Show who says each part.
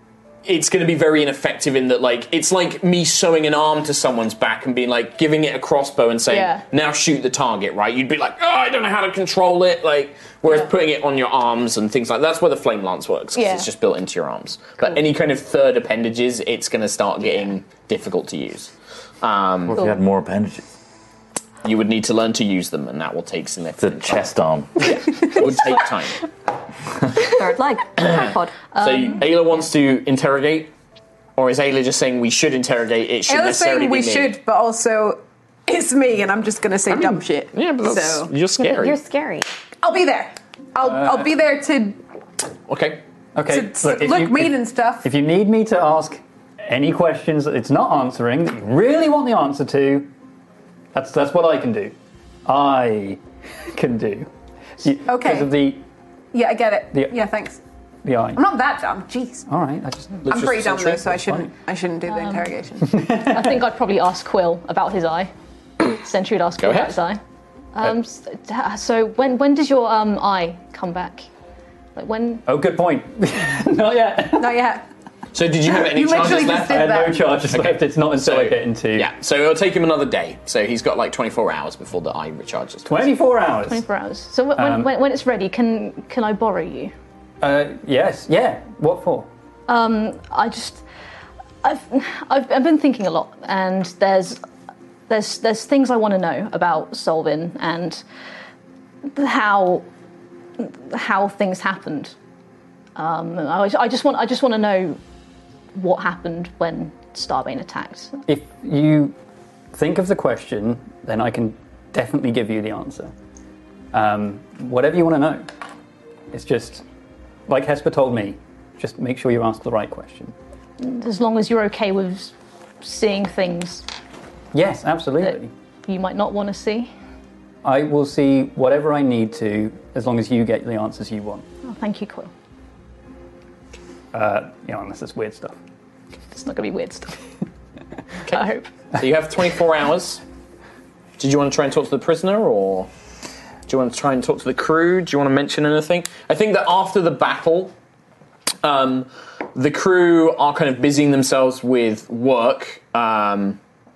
Speaker 1: it's going to be very ineffective in that, like, it's like me sewing an arm to someone's back and being like, giving it a crossbow and saying,
Speaker 2: Yeah.
Speaker 1: now shoot the target, right? You'd be like, oh, I don't know how to control it. Like, whereas putting it on your arms and things like that's where the flame lance works because
Speaker 2: Yeah.
Speaker 1: it's just built into your arms. But any kind of third appendages, it's going to start getting difficult to use. Um,
Speaker 3: If you had more appendages.
Speaker 1: you would need to learn to use them, and that will take
Speaker 3: It's a
Speaker 1: significant time.
Speaker 3: chest arm.
Speaker 1: It would take time.
Speaker 4: third leg tripod
Speaker 1: So
Speaker 2: Um,
Speaker 1: Ayla wants to interrogate, or is Ayla just saying we should interrogate? It should
Speaker 2: The other
Speaker 1: necessarily
Speaker 2: thing we
Speaker 1: be me.
Speaker 2: should, but also it's me, and I'm just gonna say dumb shit.
Speaker 1: Yeah, but that's,
Speaker 2: so
Speaker 1: you're scary.
Speaker 4: you're scary
Speaker 2: I'll be there. I'll I'll be there to,
Speaker 1: okay.
Speaker 5: Uh, Okay.
Speaker 2: to s- look
Speaker 5: you,
Speaker 2: mean
Speaker 5: if,
Speaker 2: and stuff.
Speaker 5: if you need me to ask any questions that it's not answering that you really want the answer to, that's that's what I can do. I can do. See,
Speaker 2: Okay.
Speaker 5: Because of the
Speaker 2: yeah, I get it.
Speaker 5: the-
Speaker 2: yeah, thanks.
Speaker 5: the eye.
Speaker 2: I'm not that dumb. Jeez.
Speaker 5: All right. I just.
Speaker 2: I'm pretty dumb though,
Speaker 1: concentrate,
Speaker 2: so I
Speaker 1: that's
Speaker 2: shouldn't. I shouldn't do the
Speaker 1: Um.
Speaker 2: interrogation.
Speaker 6: I think I'd probably ask Quill about his eye. Sentry would ask
Speaker 1: Go
Speaker 6: Quill
Speaker 1: ahead. Uh,
Speaker 6: about his eye. Um, so, so when when does your um, eye come back? Like when?
Speaker 5: Oh, good point. not yet.
Speaker 2: Not yet.
Speaker 1: So did you have any
Speaker 2: You literally
Speaker 1: charges
Speaker 2: just
Speaker 1: left?
Speaker 2: did
Speaker 5: I had
Speaker 2: that.
Speaker 5: no charges
Speaker 1: Okay.
Speaker 5: left. It's not until
Speaker 1: So-
Speaker 5: I get into
Speaker 1: Yeah. So it'll take him another day. So he's got like 24 hours before the eye recharges.
Speaker 5: 24 hours.
Speaker 6: Twenty-four hours. So when, when-
Speaker 5: Um,
Speaker 6: when, when it's ready, can can I borrow you?
Speaker 5: Uh, yes. Yeah. What for?
Speaker 6: Um, I just I've, I've I've been thinking a lot, and there's there's there's things I want to know about Solvin and how how things happened. Um, I, was- I just want I just want to know what happened when Starbane attacked.
Speaker 5: If you think of the question, then I can definitely give you the answer. Um, whatever you want to know. It's just, like Hesper told me, just make sure you ask the right question.
Speaker 6: As long as you're okay with seeing things
Speaker 5: Yes, absolutely.
Speaker 6: you might not want to see.
Speaker 5: I will see whatever I need to as long as you get the answers you want.
Speaker 6: Oh, thank you, Quill.
Speaker 5: You know, unless it's weird stuff.
Speaker 6: It's not gonna be weird stuff. I hope.
Speaker 1: So you have 24 hours. Did you want to try and talk to the prisoner, or do you want to try and talk to the crew? Do you want to mention anything? I think that after the battle, um, the crew are kind of busying themselves with work. Um,